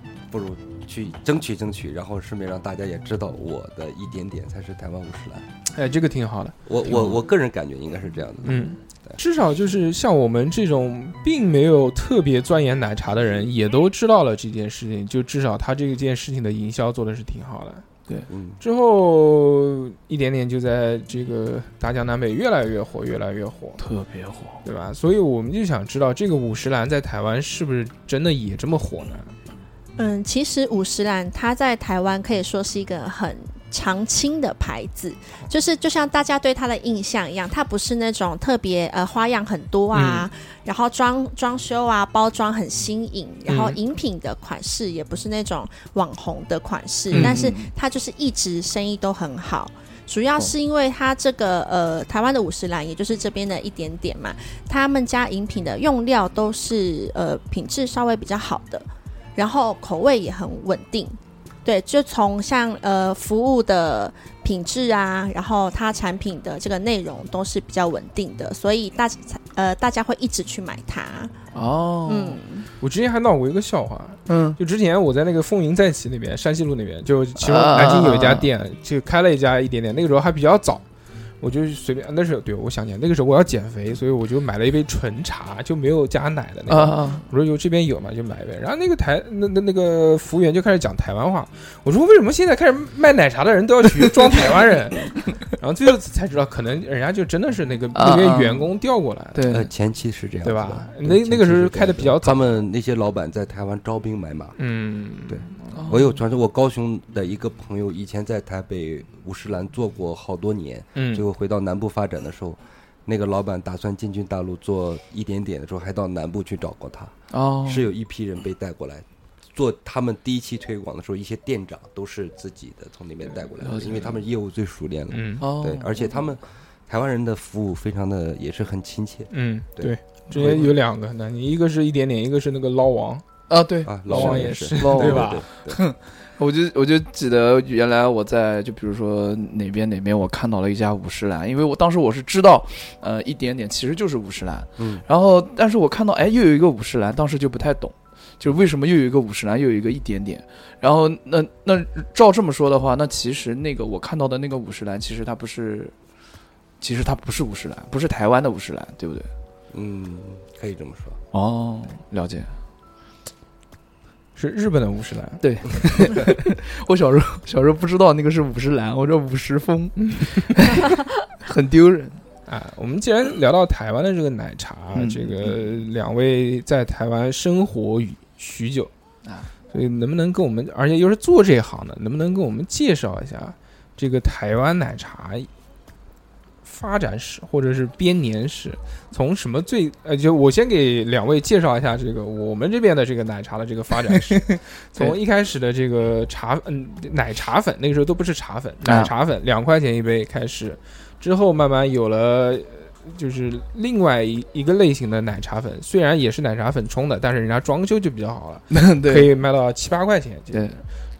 不如去争取争取，然后顺便让大家也知道我的一点点才是台湾五十岚。哎，这个挺好的，我我我个人感觉应该是这样的。嗯对，至少就是像我们这种并没有特别钻研奶茶的人，也都知道了这件事情，就至少他这件事情的营销做的是挺好的。嗯，之后一点点就在这个大江南北越来越火，越来越火，特别火，对吧？所以我们就想知道，这个五十岚在台湾是不是真的也这么火呢？嗯，其实五十岚它在台湾可以说是一个很常青的牌子，就是就像大家对它的印象一样，它不是那种特别呃花样很多啊，嗯然后装装修啊包装很新颖，然后嗯饮品的款式也不是那种网红的款式，嗯但是它就是一直生意都很好。主要是因为它这个呃，台湾的五十岚，也就是这边的一点点嘛，他们家饮品的用料都是呃品质稍微比较好的，然后口味也很稳定。对，就从像呃服务的品质啊，然后它产品的这个内容都是比较稳定的，所以大呃大家会一直去买它。哦，嗯，我之前还闹过一个笑话，嗯就之前我在那个风云再起那边，山西路那边，就其中啊南京有一家店，就开了一家一点点，那个时候还比较早。我就随便，啊那时候对我想起来，那个时候我要减肥，所以我就买了一杯纯茶，就没有加奶的那个。啊，我说有这边有嘛，就买一杯。然后那个台那那那个服务员就开始讲台湾话，我说为什么现在开始卖奶茶的人都要学装台湾 人？然后最后才知道，可能人家就真的是那个那啊边啊员工调过来的。呃，对，前期是这样子对的，吧对那前期那个时候是这样开得比较早他们那些老板在台湾招兵买马。嗯，对我有传说，我高雄的一个朋友以前在台北五十岚做过好多年，嗯最后回到南部发展的时候，那个老板打算进军大陆做一点点的时候，还到南部去找过他，哦，是有一批人被带过来。做他们第一期推广的时候，一些店长都是自己的从那边带过来了的，解因为他们业务最熟练了。嗯哦，对，而且他们台湾人的服务非常的也是很亲切嗯，对对，之前有两个，那你一个是一点点，一个是那个捞王，啊，对，啊，老老王王也也是，捞对吧？对？我就我就记得原来我在就比如说哪边哪边我看到了一家五十岚，因为我当时我是知道，呃，一点点其实就是五十岚，嗯，然后但是我看到哎又有一个五十岚，当时就不太懂，就是为什么又有一个五十岚，又有一个一点点，然后那那照这么说的话，那其实那个我看到的那个五十岚，其实它不是，其实它不是五十岚，不是台湾的五十岚，对不对？嗯，可以这么说。哦，了解。是日本的五十嗯岚， 我小时候小时候不知道那个是五十岚，我说五十风， 很丢人。 啊，我们既然聊到台湾的这个奶茶，啊嗯这个两位在台湾生活与许久啊，所以能不能跟我们，而且又是做这一行的，能不能跟我们介绍一下这个台湾奶茶发展史或者是编年史？从什么最呃，就我先给两位介绍一下这个我们这边的这个奶茶的这个发展 史，从一开始的这个茶嗯奶茶粉，那个时候都不是茶粉，奶啊茶粉两块钱一杯开始。之后慢慢有了，呃就是另外一一个类型的奶茶粉，虽然也是奶茶粉冲的，但是人家装修就比较好了，可对以卖到七八块钱。就对，